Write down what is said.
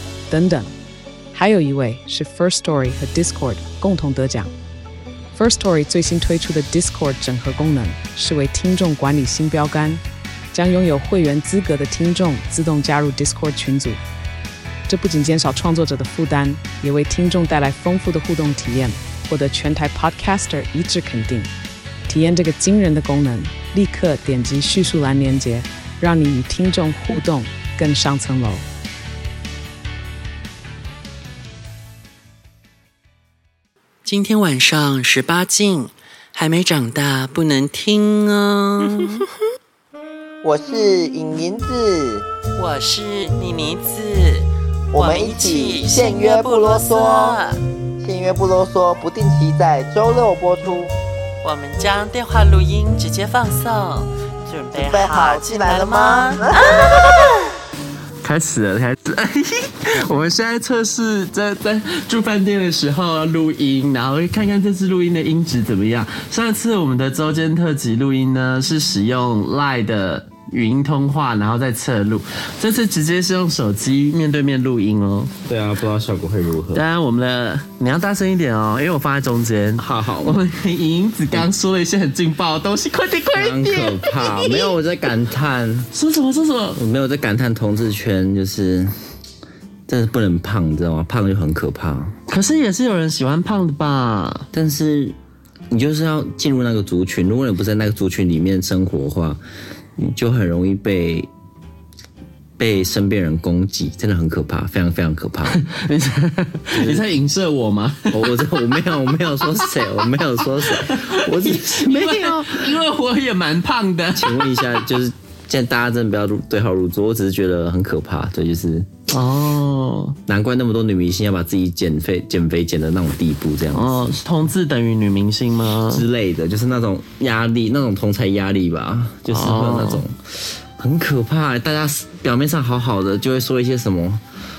等等，还有一位是 First Story 和 Discord 共同得奖。First Story 最新推出的 Discord 整合功能，是为听众管理新标杆，将拥有会员资格的听众自动加入 Discord 群组。这不仅减少创作者的负担，也为听众带来丰富的互动体验，获得全台 Podcaster 一致肯定。体验这个惊人的功能，立刻点击叙述栏连接，让你与听众互动更上层楼。今天晚上十八禁，还没长大不能听 哦。我是尹银子，我是妮妮子，我们一起限约不啰嗦。签约不啰嗦，不定期在周六播出。我们将电话录音直接放送，准准备好进来了吗？？开始了，开始了。 我们现在测试在在住饭店的时候录音，然后看看这次录音的音质怎么样。上次我们的周间特辑录音呢，是使用 Line 的语音通话，然后再测录。这次直接是用手机面对面录音哦。对啊，不知道效果会如何。当然，我们的你要大声一点哦，因为我放在中间。好好我们银子刚说了一些很劲爆的东西，快点，快很点！可怕，没有我在感叹，说什么？说什么？我没有在感叹同志圈，就是真的不能胖，你知道吗？胖就很可怕。可是也是有人喜欢胖的吧？但是你就是要进入那个族群，如果你不在那个族群里面生活的话，你就很容易被被身边人攻击，真的很可怕，非常非常可怕。你在 你在影射我吗？ 我我我没有我没有说谁，我没有说谁，我只是没有，因为我也蛮胖的。请问一下， 就是现在大家真的不要入对号入座，我只是觉得很可怕，对，就是哦难怪那么多女明星要把自己减肥减肥减的那种地步，这样子、哦，同志等于女明星吗？之类的，就是那种压力，那种同才压力吧，就是会有那种、很可怕、大家表面上好好的，就会说一些什么。